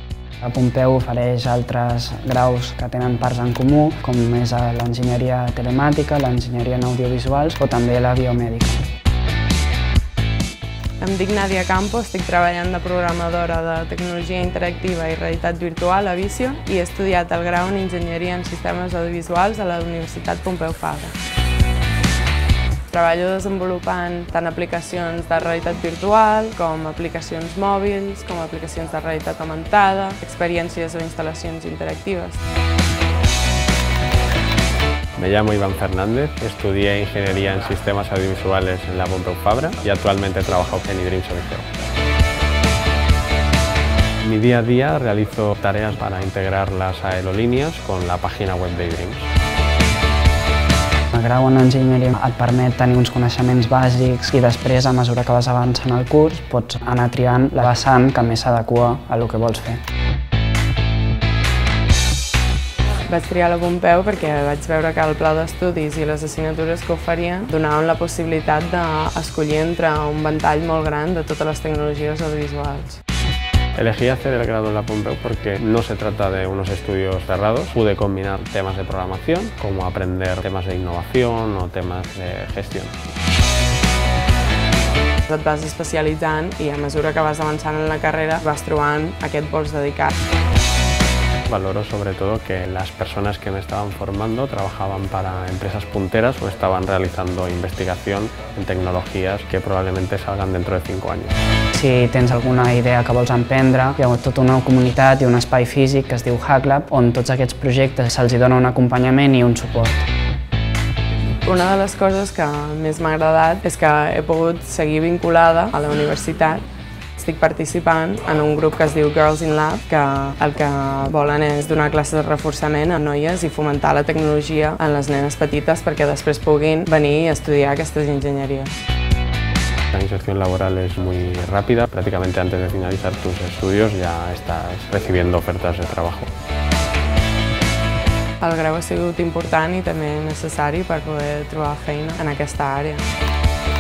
La Pompeu ofereix altres graus que tenen parts en comú, com és l'enginyeria telemàtica, l'enginyeria en audiovisuals o també la biomèdica. Em dic Nadia Campo, estic treballant de programadora de tecnologia interactiva i realitat virtual a Vicio i he estudiat el grau en Enginyeria en Sistemes Audiovisuals a la Universitat Pompeu Fabra. Treballo desenvolupant tant aplicacions de realitat virtual com aplicacions mòbils, com aplicacions de realitat augmentada, experiències o instal·lacions interactives. Me llamo Iván Fernández, estudié Ingeniería en Sistemas Audiovisuales en la Pompeu Fabra y actualmente trabajo en iDream Solución. Mi día a día realizo tareas para integrar las aerolíneas con la página web de iDreams. Grau en enginyeria et permet tenir uns coneixements bàsics i després, a mesura que vas avançant el curs, pots anar triant la vessant que més s'adequa a el que vols fer. Vaig triar la Pompeu perquè vaig veure que el pla d'estudis i les assignatures que oferien donaven la possibilitat d'escollir entre un ventall molt gran de totes les tecnologies audiovisuals. Elegí hacer el grado en la Pompeu porque no se trata de unos estudios cerrados. Pude combinar temas de programación, como aprender temas de innovación o temas de gestión. Et vas especialitzant i a mesura que vas avançant en la carrera vas trobant aquest vols dedicat. Valoro sobre todo que las personas que me estaban formando trabajaban para empresas punteras o estaban realizando investigación en tecnologías que probablemente salgan dentro de cinco años. Si tens alguna idea que vols emprendre, hi ha tota una comunitat i un espai físic que es diu HackLab, on tots aquests projectes se'ls dona un acompanyament i un suport. Una de les coses que més m'ha agradat és que he pogut seguir vinculada a la universitat estic participant en un grup que es diu Girls in Lab, que el que volen és donar classes de reforçament a noies i fomentar la tecnologia en les nenes petites perquè després puguin venir a estudiar aquestes enginyeries. La inserción laboral es muy rápida, prácticamente antes de finalizar tus estudios ya estás recibiendo ofertas de trabajo. El grau ha sigut important i també necessari per poder trobar feina en aquesta àrea.